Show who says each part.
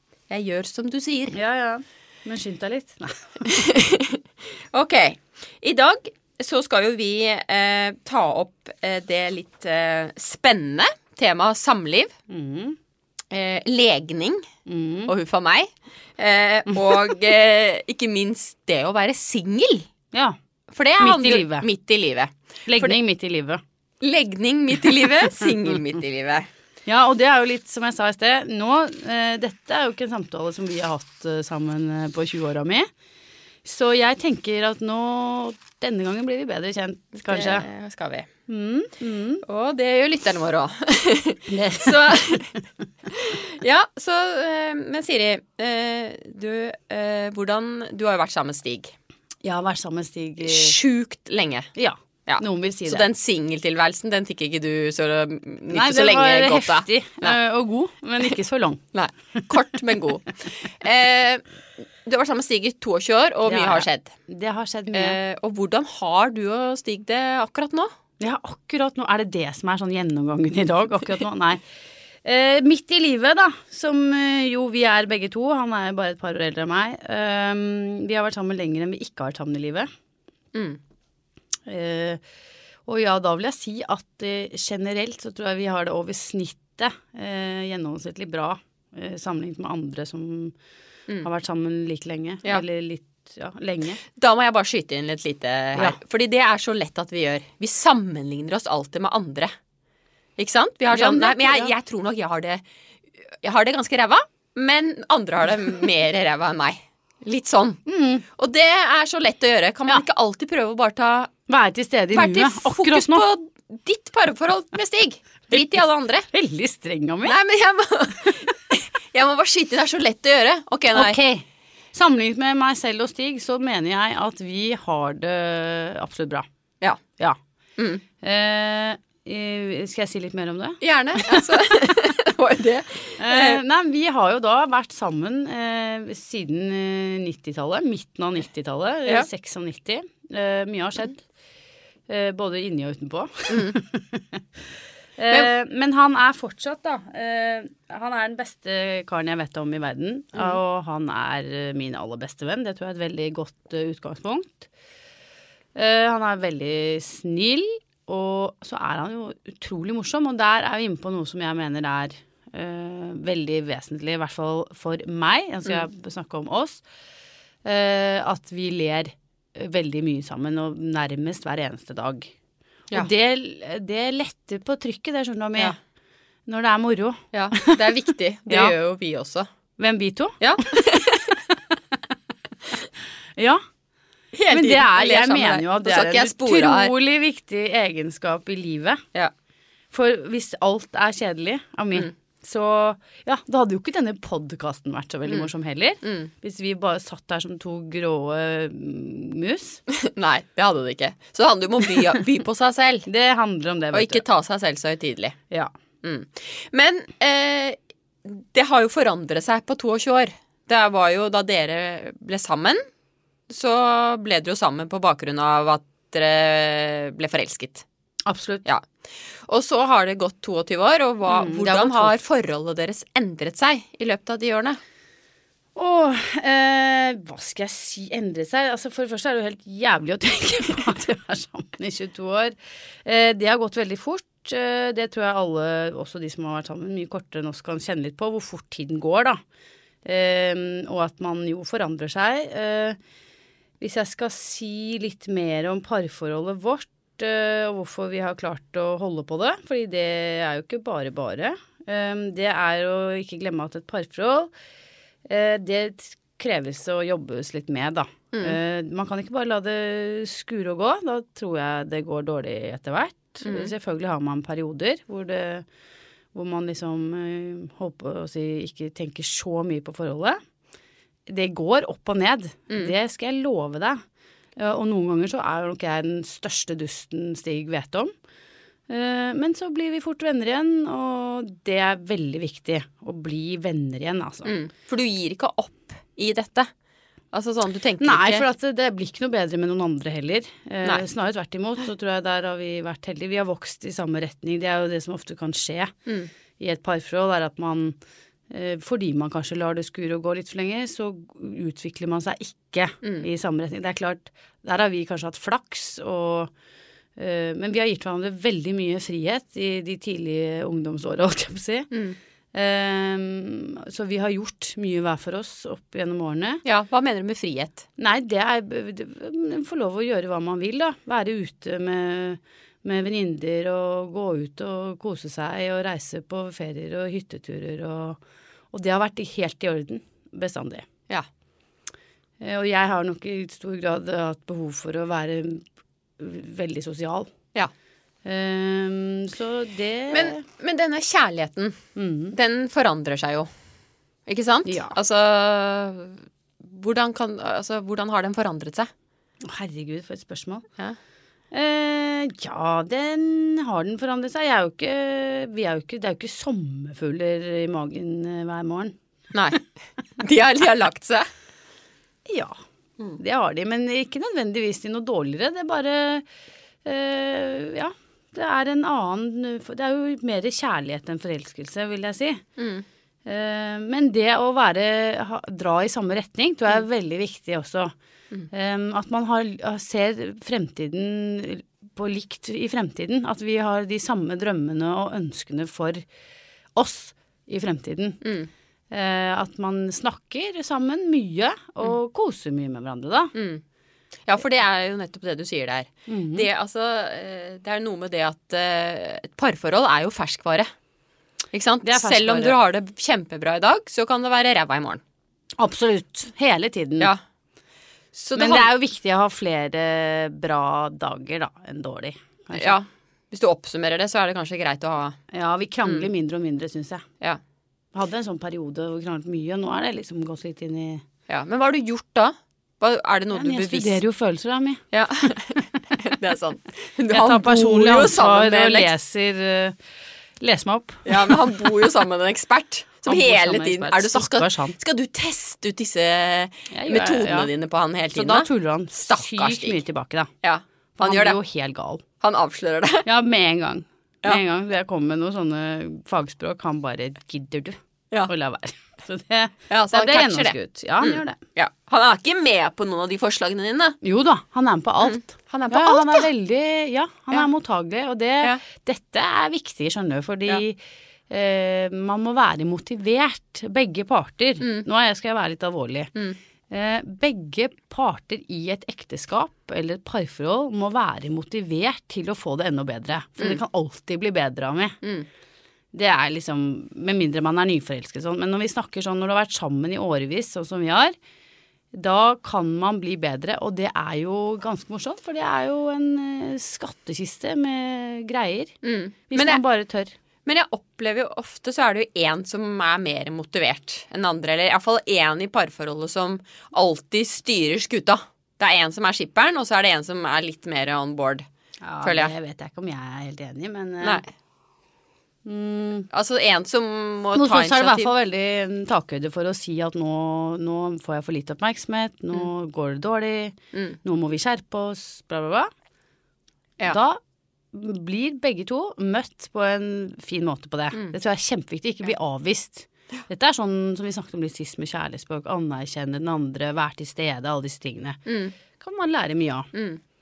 Speaker 1: Jeg gjør som du sier.
Speaker 2: Ja, ja. Men skynd deg litt. Nei.
Speaker 1: Ok. I dag så skal jo vi eh, ta opp eh, det litt eh, spennende temaet samliv.
Speaker 2: Mm,
Speaker 1: Eh, legning og huff a meg. Eh, og eh, ikke minst det å være singel.
Speaker 2: Ja.
Speaker 1: For det
Speaker 2: Midt i
Speaker 1: handler
Speaker 2: livet.
Speaker 1: midt i livet.
Speaker 2: Legning midt i livet.
Speaker 1: Legning midt i livet, singel midt i livet.
Speaker 2: Ja, og det er jo litt som jeg sa i sted. Nå, eh, dette er jo ikke en samtale som vi har hatt eh, sammen eh, på 20-åra mi. Så jeg tenker at nå Denne gangen blir vi bedre kjent, kanskje.
Speaker 1: Det skal vi.
Speaker 2: Mm, mm.
Speaker 1: Og det gjør lytterne våre òg. så Ja, så eh, Men Siri, eh, du, eh, hvordan, du har jo vært sammen med Stig.
Speaker 2: Jeg har vært sammen med Stig i
Speaker 1: Sjukt lenge.
Speaker 2: Ja.
Speaker 1: Ja.
Speaker 2: Noen vil si
Speaker 1: Så
Speaker 2: det.
Speaker 1: den singeltilværelsen, den fikk ikke du så nytte
Speaker 2: Nei,
Speaker 1: så
Speaker 2: den
Speaker 1: lenge
Speaker 2: var
Speaker 1: godt av.
Speaker 2: heftig
Speaker 1: Nei.
Speaker 2: eh, og god, men ikke så lang.
Speaker 1: Nei. Kort, men god. Eh, du har vært sammen med Stig i 22 år, og mye
Speaker 2: Ja,
Speaker 1: har
Speaker 2: ja.
Speaker 1: skjedd.
Speaker 2: Det har skjedd mye.
Speaker 1: Eh, og hvordan har du og Stig det akkurat nå?
Speaker 2: Ja, akkurat nå. Er det det som er sånn gjennomgangen i dag? Akkurat nå? Nei. Eh, midt i livet, da, som eh, jo vi er begge to. Han er bare et par år eldre enn meg. Eh, vi har vært sammen lenger enn vi ikke har vært sammen i livet.
Speaker 1: Mm.
Speaker 2: Eh, og ja, da vil jeg si at eh, generelt så tror jeg vi har det over snittet eh, gjennomsnittlig bra eh, sammenlignet med andre som
Speaker 1: Mm.
Speaker 2: har vært sammen like lenge.
Speaker 1: Ja.
Speaker 2: Eller litt, ja, lenge.
Speaker 1: Da må jeg bare skyte inn litt lite her.
Speaker 2: Ja.
Speaker 1: Fordi det er så lett at vi gjør. Vi sammenligner oss alltid med andre. Ikke sant? Vi har
Speaker 2: Ja,
Speaker 1: sånn, nei, men jeg,
Speaker 2: ja.
Speaker 1: jeg tror nok jeg har det Jeg har det ganske ræva, men andre har det mer ræva enn meg. Litt sånn. Og det er så lett å gjøre. Kan man ikke alltid prøve å bare ta
Speaker 2: Være til stede i
Speaker 1: Vært i
Speaker 2: nuet
Speaker 1: fokus
Speaker 2: akkurat nå.
Speaker 1: på ditt parforhold med Stig? Drit i alle andre.
Speaker 2: Veldig streng av meg.
Speaker 1: Nei, men jeg må, jeg må bare skyte inn. Det er så lett å gjøre. Ok, nei.
Speaker 2: Ok. Sammenlignet med meg selv og Stig, så mener jeg at vi har det absolutt bra.
Speaker 1: Ja.
Speaker 2: Ja.
Speaker 1: Mm.
Speaker 2: Eh, eh, skal jeg si litt mer om det?
Speaker 1: Gjerne. Altså. det var jo det.
Speaker 2: Eh, nei, vi har jo da vært sammen eh, siden eh, 90-tallet. Midten av 90-tallet. eh,
Speaker 1: Ja.
Speaker 2: 96. Eh, mye har skjedd. Eh, både inni og utenpå. eh, men han er fortsatt, da eh, Han er den beste karen jeg vet om i verden. Og han er eh, min aller beste venn. Det tror jeg er et veldig godt eh, utgangspunkt. Eh, han er veldig snill, og så er han jo utrolig morsom. Og der er vi inne på noe som jeg mener er eh, veldig vesentlig, i hvert fall for meg. Altså jeg snakker om oss. eh, at vi ler veldig mye sammen, og nærmest hver eneste dag.
Speaker 1: Ja.
Speaker 2: Og det, det letter på trykket, det skjønner du, Ami.
Speaker 1: Ja.
Speaker 2: Når det er moro.
Speaker 1: Ja, det er viktig. Det
Speaker 2: Ja.
Speaker 1: gjør jo vi også.
Speaker 2: Hvem vi to?
Speaker 1: Ja.
Speaker 2: Ja. Men det er, jeg mener jo at det er en
Speaker 1: utrolig
Speaker 2: utrolig viktig egenskap i livet.
Speaker 1: ja.
Speaker 2: For hvis alt er kjedelig, Ami,
Speaker 1: Mm.
Speaker 2: så Ja, da hadde jo ikke denne podkasten vært så veldig morsom heller.
Speaker 1: Mm.
Speaker 2: Hvis vi bare satt der som to grå eh, mus.
Speaker 1: Nei, det hadde det ikke. Så det handler jo om å by, by på seg selv,
Speaker 2: Det handler om det,
Speaker 1: og
Speaker 2: vet
Speaker 1: ikke ta seg selv så høytidelig.
Speaker 2: du. Ja.
Speaker 1: Mm. Men eh, det har jo forandret seg på 22 år. Det var jo da dere ble sammen, så ble dere jo sammen på bakgrunn av at dere ble forelsket.
Speaker 2: Absolutt.
Speaker 1: Ja. Og så har det gått 22 år, og hva,
Speaker 2: Mm, det har
Speaker 1: hvordan
Speaker 2: gått
Speaker 1: har forholdet deres endret seg i løpet av de årene?
Speaker 2: Åh, eh, hva skal jeg si endret seg? Altså, for det første er det jo helt jævlig å tenke på at vi er sammen i 22 år. Eh, det har gått veldig fort. Eh, det tror jeg alle, også de som har vært sammen mye kortere enn oss, kan kjenne litt på. Hvor fort tiden går, da. Eh, og at man jo forandrer seg. Eh, hvis jeg skal si litt mer om parforholdet vårt eh, og hvorfor vi har klart å holde på det, fordi det er jo ikke bare bare. Eh, det er å ikke glemme at et parforhold Eh, det t- kreves å jobbes litt med, da. Eh, man kan ikke bare la det skure og gå. Da tror jeg det går dårlig etter hvert. Selvfølgelig har man perioder hvor, det, hvor man liksom eh, håper å si ikke tenker så mye på forholdet. Det går opp og ned.
Speaker 1: Mm.
Speaker 2: Det skal jeg love deg. Eh, og noen ganger så er nok jeg den største dusten Stig vet om. Eh, Men så blir vi fort venner igjen, og det er veldig viktig. Å bli venner igjen, altså.
Speaker 1: Mm. For du gir ikke opp i dette. Altså sånn, du tenker
Speaker 2: Nei,
Speaker 1: ikke
Speaker 2: for at det blir ikke noe bedre med noen andre heller. Eh,
Speaker 1: Nei.
Speaker 2: snarere tvert imot. Så tror jeg der har vi vært heldige. Vi har vokst i samme retning. Det er jo det som ofte kan skje
Speaker 1: Mm.
Speaker 2: i et parforhold, er at man eh, fordi man kanskje lar det skure og gå litt for lenge, så utvikler man seg ikke
Speaker 1: Mm.
Speaker 2: i samme retning. Det er klart, der har vi kanskje hatt flaks og eh, Men vi har gitt hverandre veldig mye frihet i de tidlige ungdomsåra, holdt jeg på å si.
Speaker 1: Mm.
Speaker 2: Eh, så vi har gjort mye hver for oss opp gjennom årene.
Speaker 1: Ja, hva mener du med frihet?
Speaker 2: Nei, det er det- Få lov å gjøre hva man vil, da. Være ute med, med venninner og gå ut og kose seg og reise på ferier og hytteturer og Og det har vært helt i orden. Bestandig.
Speaker 1: Ja.
Speaker 2: Eh, Og jeg har nok i stor grad hatt behov for å være veldig sosial.
Speaker 1: Ja.
Speaker 2: Ehm, så det
Speaker 1: Men, men denne kjærligheten,
Speaker 2: Mhm.
Speaker 1: den forandrer seg jo. Ikke sant?
Speaker 2: Ja.
Speaker 1: Altså, hvordan, kan, altså, hvordan har den forandret seg?
Speaker 2: Herregud, for et spørsmål.
Speaker 1: Ja.
Speaker 2: Eh, ja, den har den forandret seg. Jeg er jo ikke, vi er jo ikke, det er jo ikke sommerfugler i magen eh, hver morgen.
Speaker 1: Nei. De har, de har lagt seg.
Speaker 2: Ja, det har de. Men ikke nødvendigvis de noe dårligere. Det er bare eh, Ja. Det er en annen Det er jo mer kjærlighet enn forelskelse, vil jeg si.
Speaker 1: Mm.
Speaker 2: Eh, Men det å være, ha, dra i samme retning tror jeg er veldig viktig også. Eh, At man har, ser fremtiden på likt i fremtiden. At vi har de samme drømmene og ønskene for oss i fremtiden.
Speaker 1: Mm.
Speaker 2: Eh, At man snakker sammen mye og koser mye med hverandre, da.
Speaker 1: Mm. Ja, for det er jo nettopp det du sier der.
Speaker 2: Mhm.
Speaker 1: Det, altså, eh, det er noe med det at eh, et parforhold er jo ferskvare. Ikke sant?
Speaker 2: Det er ferskvare.
Speaker 1: Selv om du har det kjempebra i dag, så kan det være ræva i morgen.
Speaker 2: Absolutt. Hele tiden.
Speaker 1: Ja. Så
Speaker 2: Men det
Speaker 1: hand-
Speaker 2: er jo viktig å ha flere bra dager da, enn dårlig. kanskje.
Speaker 1: ja. Hvis du oppsummerer det, så er det kanskje greit å ha
Speaker 2: ja, vi
Speaker 1: Mm.
Speaker 2: krangler mindre og mindre, syns jeg.
Speaker 1: Ja.
Speaker 2: Jeg hadde en sånn periode hvor vi kranglet mye, og nå er det liksom gått litt inn i
Speaker 1: ja. Men hva har du gjort da? Hva, er det noe
Speaker 2: ja,
Speaker 1: du
Speaker 2: men Jeg
Speaker 1: bevisst
Speaker 2: studerer jo følelser, da, mi.
Speaker 1: Ja. det er sant. Han
Speaker 2: Jeg tar
Speaker 1: bor
Speaker 2: personlig
Speaker 1: jo
Speaker 2: ansvar
Speaker 1: sammen
Speaker 2: og
Speaker 1: med en eks-
Speaker 2: leser eh, Leser meg opp.
Speaker 1: Ja, men han bor jo sammen med en ekspert. Som
Speaker 2: Han bor sammen
Speaker 1: hele
Speaker 2: med en
Speaker 1: tiden
Speaker 2: ekspert.
Speaker 1: er du så-
Speaker 2: Stakkars
Speaker 1: skal,
Speaker 2: han.
Speaker 1: skal du teste ut disse
Speaker 2: gjør-
Speaker 1: metodene
Speaker 2: ja.
Speaker 1: dine på han hele
Speaker 2: Så
Speaker 1: tiden?
Speaker 2: da
Speaker 1: da?
Speaker 2: tuller han
Speaker 1: Stakkars
Speaker 2: sykt mye tilbake, da.
Speaker 1: Ja, han, gjør det.
Speaker 2: blir jo helt gal.
Speaker 1: Han avslører det.
Speaker 2: Ja, med en gang. Med
Speaker 1: Ja.
Speaker 2: en gang jeg kommer med noen sånne fagspråk, han bare 'gidder du?'
Speaker 1: Ja.
Speaker 2: og la være. Så det,
Speaker 1: Ja, så
Speaker 2: det
Speaker 1: han
Speaker 2: ble
Speaker 1: catcher det. Mm.
Speaker 2: gjennomskuet. Ja, han gjør det.
Speaker 1: Ja. Han er ikke med på noen av de forslagene dine.
Speaker 2: Jo da, han er med på alt.
Speaker 1: Han er på
Speaker 2: Ja,
Speaker 1: alt,
Speaker 2: han er veldig Ja, han
Speaker 1: Ja.
Speaker 2: er mottagelig, og det,
Speaker 1: Ja.
Speaker 2: dette er viktig, skjønner du, fordi eh, man må være motivert, begge parter.
Speaker 1: Mm.
Speaker 2: Nå er jeg- skal jeg være litt alvorlig. Eh, begge parter i et ekteskap eller et parforhold må være motivert til å få det enda bedre. For
Speaker 1: Mm.
Speaker 2: det kan alltid bli bedre av meg. Det er liksom Med mindre man er nyforelsket sånn. Men når vi snakker sånn når du har vært sammen i årevis, sånn som vi har, da kan man bli bedre, og det er jo ganske morsomt, for det er jo en eh, skattkiste med greier.
Speaker 1: Mm.
Speaker 2: Hvis
Speaker 1: Men det-
Speaker 2: man bare tør.
Speaker 1: Men jeg opplever jo ofte så er det jo én som er mer motivert enn andre. Eller iallfall én i parforholdet som alltid styrer skuta. Det er én som er skipperen, og så er det én som er litt mer on board.
Speaker 2: Ja,
Speaker 1: Føler jeg.
Speaker 2: Det vet jeg ikke om jeg er helt enig i, men eh,
Speaker 1: Nei.
Speaker 2: mm,
Speaker 1: Altså en som må
Speaker 2: Hos
Speaker 1: ta
Speaker 2: oss er det i hvert
Speaker 1: initiativ.
Speaker 2: fall veldig en takhøyde for å si at nå, nå får jeg for lite oppmerksomhet, nå går det dårlig,
Speaker 1: Mm.
Speaker 2: nå må vi skjerpe oss, bla, bla, bla.
Speaker 1: Ja.
Speaker 2: Da blir begge to møtt på en fin måte på det.
Speaker 1: Mm.
Speaker 2: Det tror jeg er kjempeviktig. Ikke bli avvist. Dette er sånn som vi snakket om litt sist med kjærlighetsspråk. Anerkjenne den andre, være til stede, alle disse tingene. Kan man lære mye av. Nå
Speaker 1: Mm.